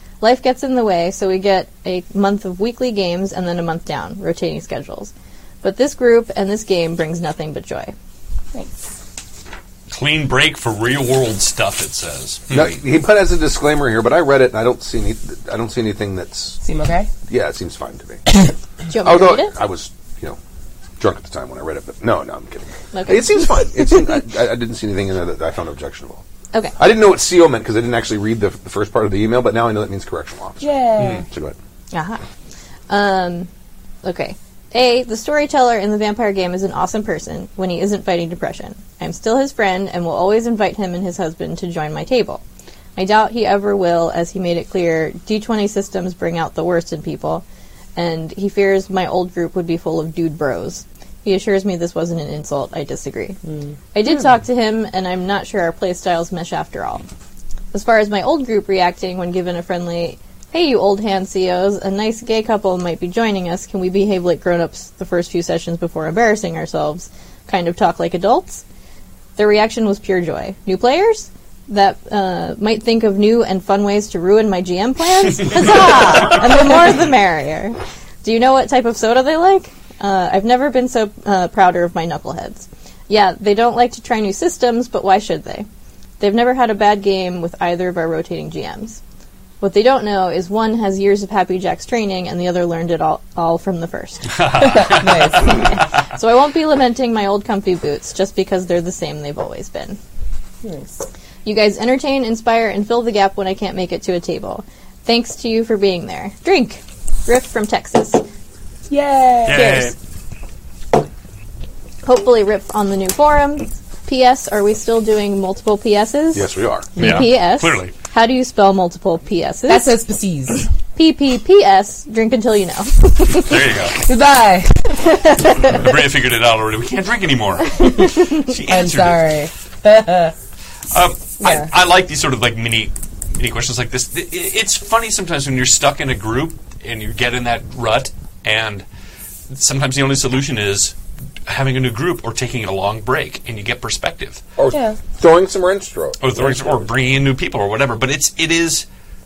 Life gets in the way, so we get a month of weekly games and then a month down, rotating schedules. But this group and this game brings nothing but joy. Clean break for real world stuff. It says. No, he put as a disclaimer here, but I read it and I don't see any. I don't see anything that's. Seem okay? Yeah, it seems fine to me. Do you want me to read Although it? I was, you know, drunk at the time when I read it, but no, no, I'm kidding. Okay. It seems fine. It seemed, I, I didn't see anything in there that I found objectionable. Okay. I didn't know what CO meant because I didn't actually read the, the first part of the email, but Mm. now I know that means correctional officer. Yeah. So go ahead. Aha. Um, Uh-huh. okay. A. The storyteller in the vampire game is an awesome person when he isn't fighting depression. I'm still his friend and will always invite him and his husband to join my table. I doubt he ever will, as he made it clear D20 systems bring out the worst in people, and he fears my old group would be full of dude bros. He assures me this wasn't an insult. I disagree. I did talk to him, and I'm not sure our playstyles mesh after all. As far as my old group reacting when given a friendly, hey, you old hand COs, a nice gay couple might be joining us. Can we behave like grown ups the first few sessions before embarrassing ourselves? Kind of talk like adults? Their reaction was pure joy. New players? That uh, might think of new and fun ways to ruin my GM plans? Huzzah! and the more the merrier. Do you know what type of soda they like? Uh, I've never been so uh, prouder of my knuckleheads. Yeah, they don't like to try new systems, but why should they? They've never had a bad game with either of our rotating GMs. What they don't know is one has years of Happy Jack's training and the other learned it all, all from the first. nice. so I won't be lamenting my old comfy boots just because they're the same they've always been. nice. You guys entertain, inspire, and fill the gap when I can't make it to a table. Thanks to you for being there. Drink! Riff from Texas. Yay. Yay. Hopefully, Riff on the new forum. P.S. Are we still doing multiple P.S.s? Yes, we are. Yeah, P.S. clearly. How do you spell multiple P.S.s? That says Pisces. P.P.P.S. Drink until you know. There you go. Goodbye. Bria figured it out already. We can't drink anymore. She I'm answered it. sorry. Um, Yeah. I, I like these sort of like mini mini questions like this. Th- i- It's funny sometimes when you're stuck in a group and you get in that rut, and sometimes the only solution is having a new group or taking a long break, and you get perspective Or Yeah. throwing some wrench throw. or, throwing, or bringing in new people or whatever. But it's it is